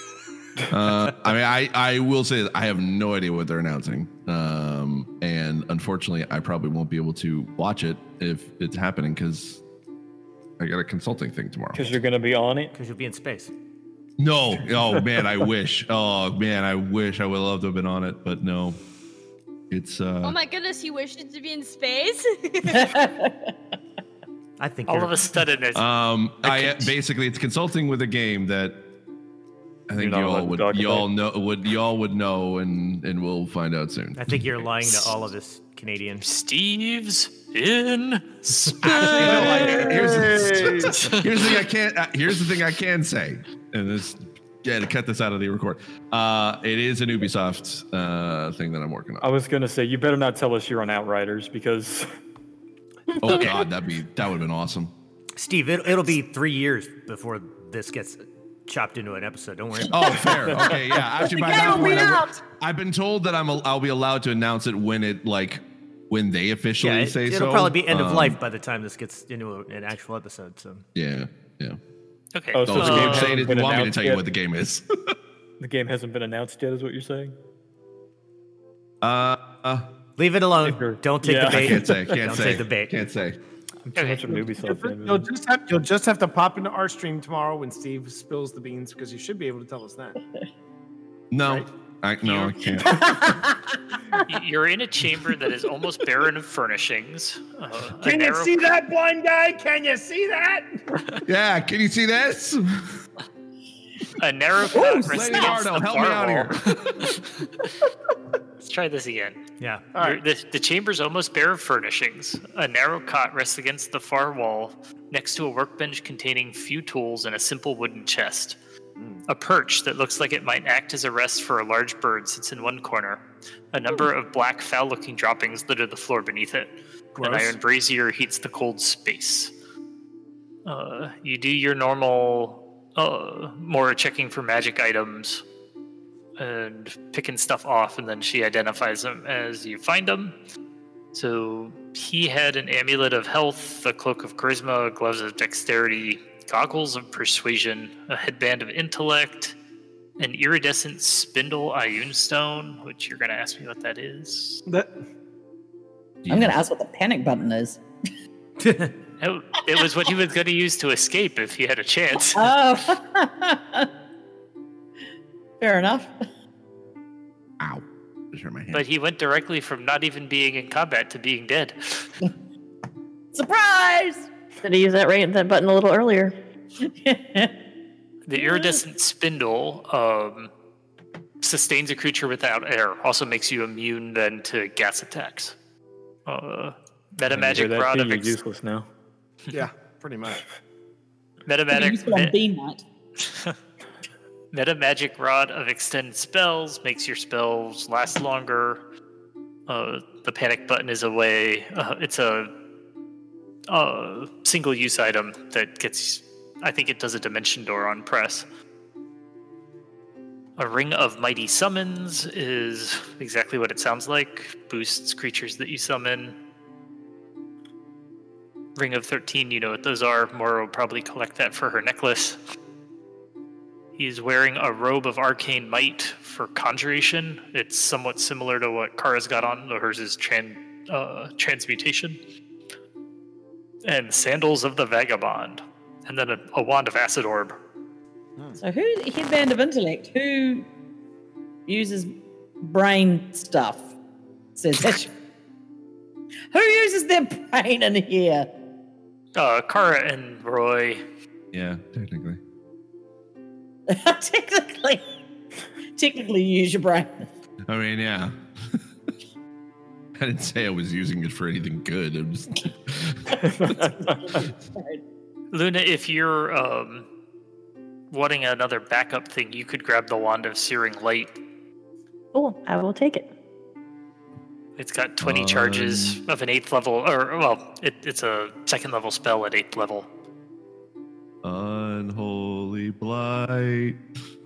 Uh, I mean, I, I will say that I have no idea what they're announcing. Um, and unfortunately, I probably won't be able to watch it if it's happening because I got a consulting thing tomorrow. because you're gonna be on it, Because you'll be in space. No. Oh, man, I wish. Oh, man, I wish I would love to have been on it, but no. It's. Uh, oh my goodness, he wished it to be in space. I think All you're, of a sudden, it's Um, I cons- basically it's consulting with a game that I think not allowed y'all to would talk y'all know would y'all would know and and we'll find out soon. I think you're lying to all of us Canadians. Steve's in You know, I- space. here's, here's the thing I can't. Uh, here's the thing I can say, and this yeah to cut this out of the record. Uh, it is an Ubisoft uh thing that I'm working I on. was gonna say you better not tell us you're on Outriders because Oh God, that'd be that would have been awesome. Steve, it, it'll be three years before this gets chopped into an episode. Don't worry. Oh, fair. Okay, yeah. Actually, by that will be point, I would- out. I've been told that I'm al- I'll be allowed to announce it when it like when they officially Yeah, it, say will so. probably be end of Um, life by the time this gets into a- an actual episode. So Yeah, yeah. Okay. Oh, So So the the game game saying hasn't is been you want me to announced tell you yet? what the game is. the game hasn't been announced yet. Is what you're saying? uh, uh, leave it alone. Sure. Don't take Yeah. the bait. I can't say. Can't Don't say. take the bait. Can't say. I'm too much of an Ubisoft fan. You'll man. just have you'll just have to pop into our stream tomorrow when Steve spills the beans because you should be able to tell us that. No. I, no, I can't. You're in a chamber that is almost barren of furnishings. Uh, a Can you narrow- see that blind guy? Can you see that? yeah, can you see this? A narrow path Lady response Ardo, to help me out Barwol. Let's try this again. Yeah. Your- the, the chamber's almost bare of furnishings. A narrow cot rests against the far wall, next to a workbench containing few tools and a simple wooden chest. A perch that looks like it might act as a rest for a large bird sits in one corner. A number of black, foul looking droppings litter the floor beneath it. An iron brazier heats the cold space. Uh, you do your normal, uh, more checking for magic items and picking stuff off, and then she identifies them as you find them. So he had an amulet of health, a cloak of charisma, gloves of dexterity, goggles of persuasion, a headband of intellect, an iridescent spindle Ioun stone, which you're going to ask me what that is. That, I'm going to ask what the panic button is. It, it was what he was going to use to escape if he had a chance. Oh. Fair enough. Ow. Just hurt my hand. But he went directly from not even being in combat to being dead. Surprise! Did he use that right that button a little earlier? The iridescent spindle um, sustains a creature without air, also makes you immune then to gas attacks. Uh, meta magic that rod thing of is ex- useless now. yeah, pretty much. meta magic Useful on bean night. meta magic rod of extend spells makes your spells last longer. Uh, the panic button is a way. Uh, it's a uh, single use item that gets. I think it does a dimension door on press. A ring of mighty summons is exactly what it sounds like. Boosts creatures that you summon. Ring of 13, you know what those are. Mora will probably collect that for her necklace. He is wearing a robe of arcane might for conjuration. It's somewhat similar to what Kara's got on, though hers is tran- uh, transmutation. And sandals of the vagabond, and then a, a wand of acid orb. So who headband of intellect? Who uses brain stuff? Says that. who uses their brain in here? Uh, Kara and Roy. yeah, technically. technically, technically, you use your brain. I mean, yeah. I didn't say I was using it for anything good. I'm just, Luna, if you're um, wanting another backup thing, you could grab the wand of searing light. Cool. I will take it. It's got 20 charges of an eighth level, or, well, it, it's a second level spell at eighth level. Unholy blight.